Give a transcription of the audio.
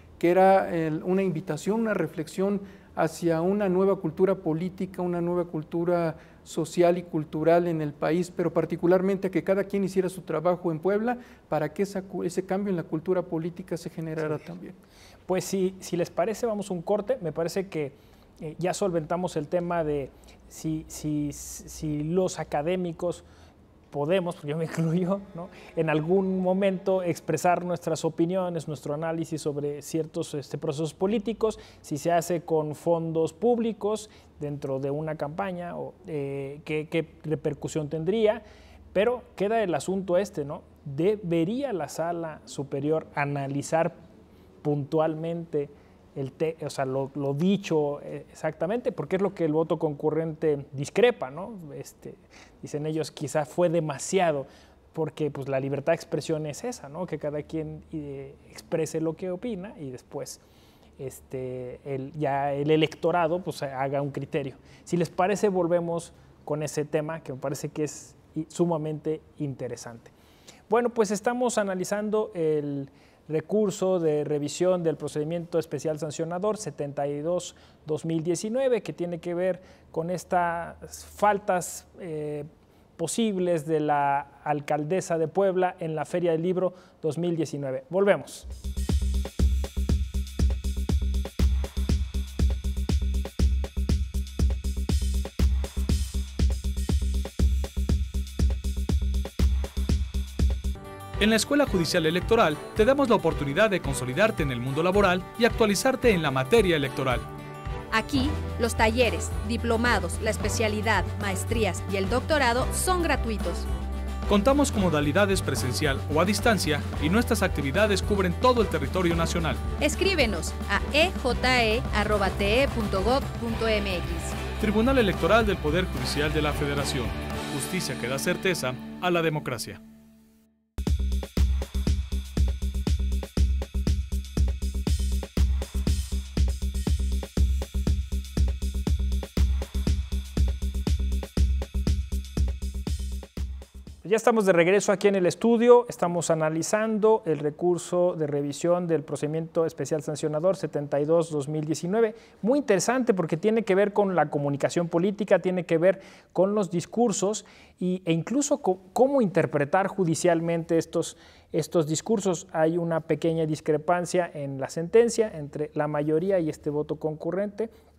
que era una invitación, una reflexión hacia una nueva cultura política, una nueva cultura social y cultural en el país, pero particularmente a que cada quien hiciera su trabajo en Puebla para que ese cambio en la cultura política se generara también. Pues si, si les parece, vamos a un corte. Me parece que eh, ya solventamos el tema de si, si, si los académicos podemos, porque yo me incluyo, ¿no? en algún momento expresar nuestras opiniones, nuestro análisis sobre ciertos este, procesos políticos, si se hace con fondos públicos dentro de una campaña, o, eh, qué, qué, repercusión tendría, pero queda el asunto este, ¿no? ¿Debería la sala superior analizar puntualmente el o sea, lo, dicho eh, exactamente, porque es lo que el voto concurrente discrepa, ¿no? Este, dicen ellos, quizá fue demasiado, porque pues, la libertad de expresión es esa, ¿no? Que cada quien eh, exprese lo que opina y después este, el, ya el electorado pues, haga un criterio. Si les parece, volvemos con ese tema que me parece que es sumamente interesante. Bueno, pues estamos analizando el recurso de revisión del procedimiento especial sancionador 72-2019, que tiene que ver con estas faltas eh, posibles de la alcaldesa de Puebla en la Feria del Libro 2019. Volvemos. En la Escuela Judicial Electoral te damos la oportunidad de consolidarte en el mundo laboral y actualizarte en la materia electoral. Aquí, los talleres, diplomados, la especialidad, maestrías y el doctorado son gratuitos. Contamos con modalidades presencial o a distancia y nuestras actividades cubren todo el territorio nacional. Escríbenos a eje.te.gov.mx. Tribunal Electoral del Poder Judicial de la Federación. Justicia que da certeza a la democracia. Ya estamos de regreso aquí en el estudio, estamos analizando el recurso de revisión del procedimiento especial sancionador 72-2019. Muy interesante porque tiene que ver con la comunicación política, tiene que ver con los discursos y, e incluso cómo interpretar judicialmente estos, estos discursos. Hay una pequeña discrepancia en la sentencia entre la mayoría y este voto concurrente.